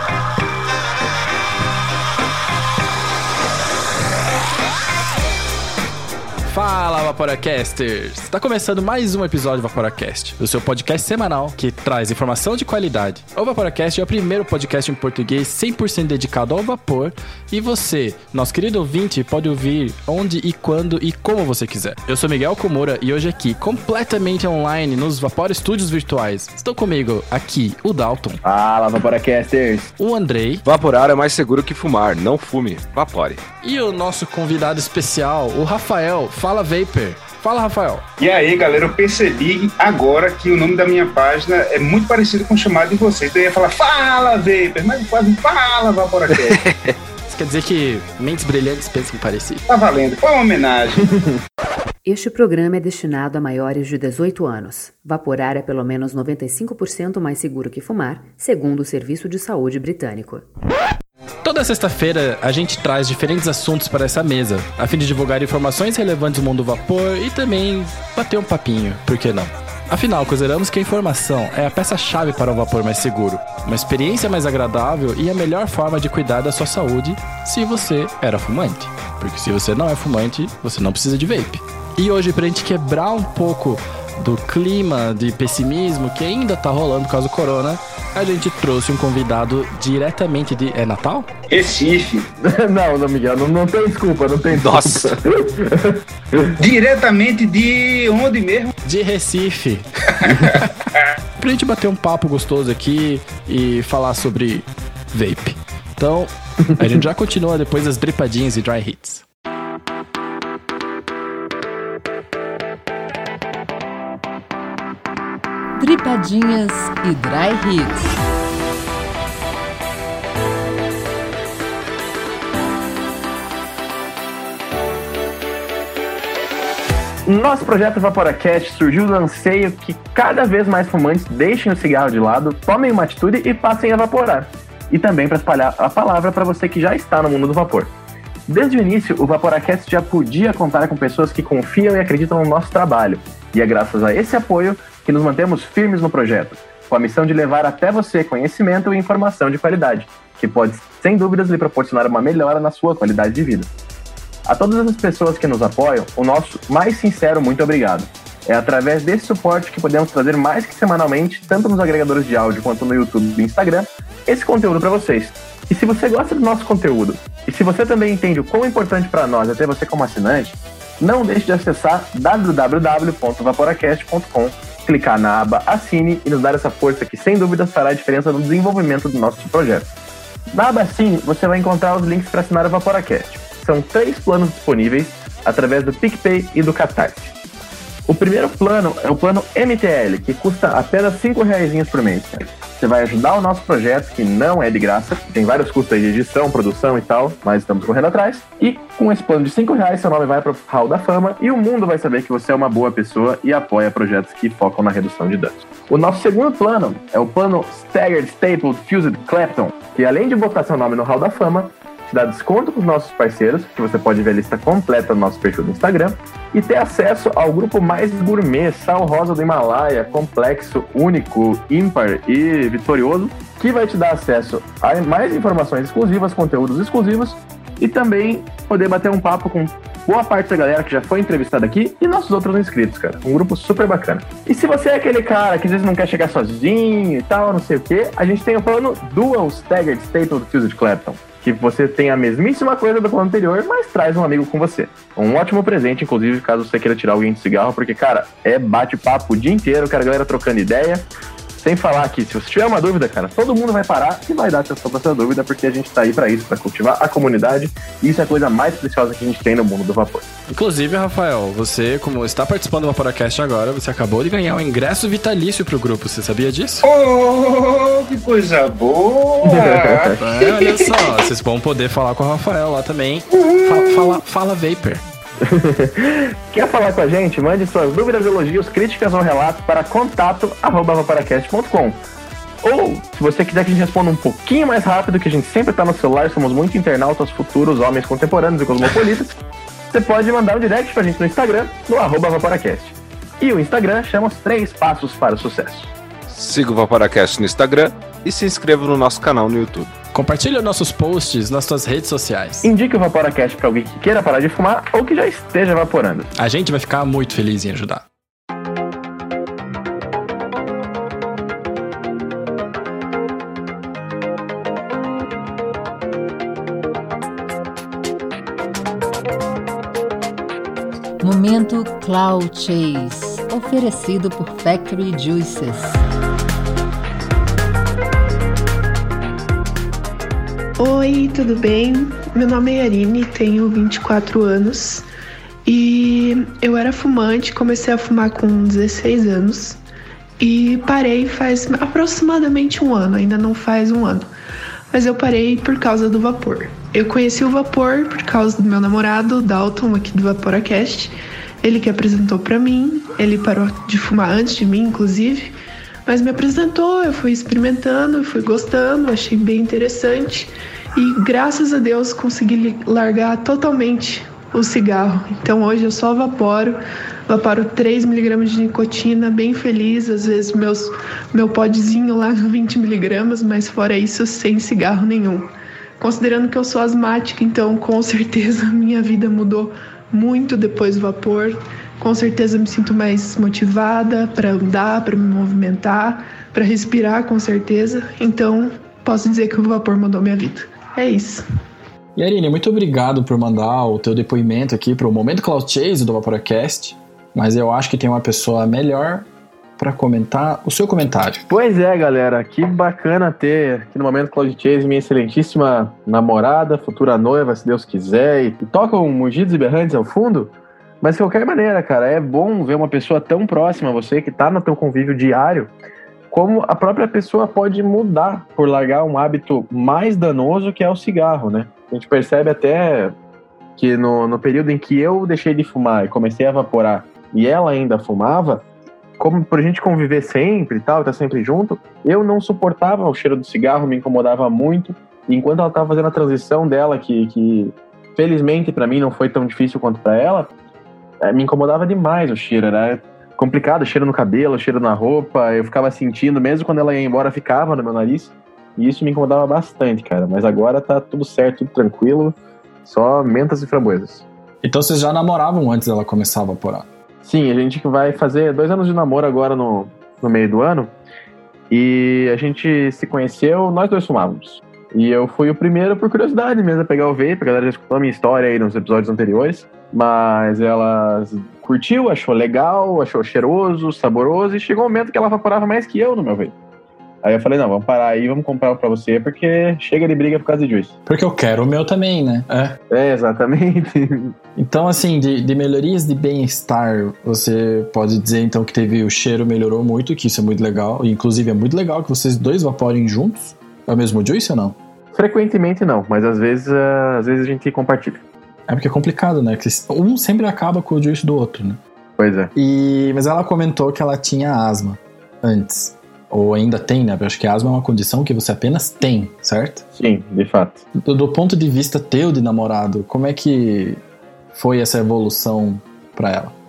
Vaporacasters! Está começando mais um episódio do Vaporacast, o seu podcast semanal que traz informação de qualidade. O Vaporacast é o primeiro podcast em português 100% dedicado ao vapor e você, nosso querido ouvinte, pode ouvir onde e quando e como você quiser. Eu sou Miguel Komura e hoje aqui, completamente online nos Vapor Studios virtuais, estou comigo aqui o Dalton. Fala, Vaporacasters! O Andrei. Vaporar é mais seguro que fumar, não fume, vapore. E o nosso convidado especial, o Rafael. Fala Vapor. Fala, Rafael. E aí, galera, eu percebi agora que o nome da minha página é muito parecido com o chamado de vocês. Então eu ia falar, fala, Vapor, mas quase fala, Vaporacast. Isso quer dizer que mentes brilhantes pensam parecido. tá valendo, foi uma homenagem. Este programa é destinado a maiores de 18 anos. Vaporar é pelo menos 95% mais seguro que fumar, segundo o Serviço de Saúde Britânico. Toda sexta-feira a gente traz diferentes assuntos para essa mesa, a fim de divulgar informações relevantes do mundo do vapor e também bater um papinho, por que não? Afinal, consideramos que a informação é a peça-chave para um vapor mais seguro, uma experiência mais agradável e a melhor forma de cuidar da sua saúde se você era fumante. Porque se você não é fumante, você não precisa de vape. E hoje, pra gente quebrar um pouco do clima de pessimismo que ainda tá rolando por causa do corona, a gente trouxe um convidado diretamente de. É Natal? Recife, não, não, Miguel, não, não tem desculpa, não tem. Nossa. diretamente de onde mesmo? De Recife. pra gente bater um papo gostoso aqui e falar sobre vape. Então, a gente já continua depois das dripadinhas e dry hits. Dripadinhas e Dry Hits. Nosso projeto Vaporacast surgiu do anseio que cada vez mais fumantes deixem o cigarro de lado, tomem uma atitude e passem a vaporar. E também para espalhar a palavra para você que já está no mundo do vapor. Desde o início, o Vaporacast já podia contar com pessoas que confiam e acreditam no nosso trabalho. E é graças a esse apoio que nos mantemos firmes no projeto, com a missão de levar até você conhecimento e informação de qualidade, que pode, sem dúvidas, lhe proporcionar uma melhora na sua qualidade de vida. A todas as pessoas que nos apoiam, o nosso mais sincero muito obrigado. É através desse suporte que podemos trazer mais que semanalmente, tanto nos agregadores de áudio quanto no YouTube e Instagram, esse conteúdo para vocês. E se você gosta do nosso conteúdo, e se você também entende o quão importante para nós é ter você como assinante, não deixe de acessar www.vaporacast.com, clicar na aba Assine e nos dar essa força que sem dúvidas fará a diferença no desenvolvimento do nosso projeto. Na aba Assine, você vai encontrar os links para assinar o Vaporacast. São três planos disponíveis através do PicPay e do Catarse. O primeiro plano é o plano MTL, que custa apenas R$ 5,00 por mês. Você vai ajudar o nosso projeto, que não é de graça, tem vários custos aí de edição, produção e tal, mas estamos correndo atrás. E com esse plano de R$ 5,00, seu nome vai para o Hall da Fama e o mundo vai saber que você é uma boa pessoa e apoia projetos que focam na redução de danos. O nosso segundo plano é o plano Staggered Stapled Fused Clapton, que além de botar seu nome no Hall da Fama, te dá desconto para os nossos parceiros, que você pode ver a lista completa no nosso perfil do Instagram, e ter acesso ao grupo mais gourmet, sal rosa do Himalaia, complexo, único, ímpar e vitorioso, que vai te dar acesso a mais informações exclusivas, conteúdos exclusivos e também poder bater um papo com boa parte da galera que já foi entrevistada aqui e nossos outros inscritos, cara. Um grupo super bacana. E se você é aquele cara que às vezes não quer chegar sozinho e tal, não sei o que, a gente tem o plano Dual Staggered Stapled Fused Clapton que você tem a mesmíssima coisa do plano anterior, mas traz um amigo com você. Um ótimo presente, inclusive, caso você queira tirar alguém de cigarro, porque, cara, é bate-papo o dia inteiro, cara, a galera trocando ideia. Sem falar que se você tiver uma dúvida, cara, todo mundo vai parar e vai dar atenção pra sua dúvida, porque a gente tá aí pra isso, pra cultivar a comunidade. E isso é a coisa mais preciosa que a gente tem no mundo do vapor. Inclusive, Rafael, você, como está participando do Vaporacast agora, você acabou de ganhar um ingresso vitalício pro grupo. Você sabia disso? Oh, que coisa boa! É, olha só, vocês vão poder falar com o Rafael lá também. Fala, fala, fala Vapor. Quer falar com a gente? Mande suas dúvidas, elogios, críticas ou relatos para contato@vaporacast.com. Ou, se você quiser que a gente responda um pouquinho mais rápido, que a gente sempre está no celular, somos muito internautas futuros, homens contemporâneos e cosmopolitas, você pode mandar um direct pra gente no Instagram, no arroba Vaporacast. E o Instagram chama os três passos para o sucesso. Siga o Vaporacast no Instagram e se inscreva no nosso canal no YouTube. Compartilhe nossos posts nas suas redes sociais. Indique o Vaporacast para alguém que queira parar de fumar ou que já esteja evaporando. A gente vai ficar muito feliz em ajudar. Momento Cloud Chase, oferecido por Factory Juices. Oi, tudo bem? Meu nome é Arine, tenho 24 anos e eu era fumante, comecei a fumar com 16 anos e parei faz aproximadamente um ano, ainda não faz um ano, mas eu parei por causa do vapor. Eu conheci o vapor por causa do meu namorado, Dalton, aqui do Vaporacast. Ele que apresentou para mim, ele parou de fumar antes de mim, inclusive, mas me apresentou, eu fui experimentando, fui gostando, achei bem interessante e graças a Deus consegui largar totalmente o cigarro. Então hoje eu só vaporo, vaporo 3mg de nicotina, bem feliz, às vezes meus, meu podzinho lá 20mg, mas fora isso, sem cigarro nenhum. Considerando que eu sou asmática, então com certeza minha vida mudou muito depois do vapor. Com certeza me sinto mais motivada para andar, para me movimentar, para respirar, com certeza. Então, posso dizer que o vapor mudou minha vida. É isso. E Arine, muito obrigado por mandar o teu depoimento aqui para o Momento Cloud Chase do Vaporacast. Mas eu acho que tem uma pessoa melhor para comentar o seu comentário. Pois é, galera, que bacana ter aqui no momento Cloud Chase minha excelentíssima namorada, futura noiva, se Deus quiser, e tocam mugidos e berrantes ao fundo. Mas de qualquer maneira, cara, é bom ver uma pessoa tão próxima a você que tá no teu convívio diário, como a própria pessoa pode mudar por largar um hábito mais danoso que é o cigarro, né? A gente percebe até que no, no período em que eu deixei de fumar e comecei a evaporar e ela ainda fumava, como por a gente conviver sempre e tal, tá sempre junto, eu não suportava o cheiro do cigarro, me incomodava muito. E enquanto ela estava fazendo a transição dela, que, que felizmente para mim não foi tão difícil quanto para ela, é, me incomodava demais o cheiro. Era complicado, cheiro no cabelo, cheiro na roupa. Eu ficava sentindo, mesmo quando ela ia embora, ficava no meu nariz. E isso me incomodava bastante, cara. Mas agora tá tudo certo, tudo tranquilo. Só mentas e framboesas. Então vocês já namoravam antes dela começar a evaporar? Sim, a gente vai fazer dois anos de namoro agora no, no meio do ano. E a gente se conheceu, nós dois fumávamos. E eu fui o primeiro por curiosidade mesmo a pegar o vape, a galera já escutou a minha história aí nos episódios anteriores. Mas ela curtiu, achou legal, achou cheiroso, saboroso, e chegou um momento que ela evaporava mais que eu no meu vape. Aí eu falei, não, vamos parar aí, vamos comprar pra você, porque chega de briga por causa de juice. Porque eu quero o meu também, né? É, é exatamente. Então, assim, de, de melhorias de bem-estar, você pode dizer, então, que teve o cheiro melhorou muito, que isso é muito legal. Inclusive, é muito legal que vocês dois vaporem juntos. É o mesmo juice ou não? Frequentemente não, mas às vezes, uh, às vezes a gente compartilha. É porque é complicado, né? Que um sempre acaba com o juice do outro, né? Pois é. E, mas ela comentou que ela tinha asma antes ou ainda tem, né? Eu acho que asma é uma condição que você apenas tem, certo? Sim, de fato. Do, do ponto de vista teu de namorado, como é que foi essa evolução para ela?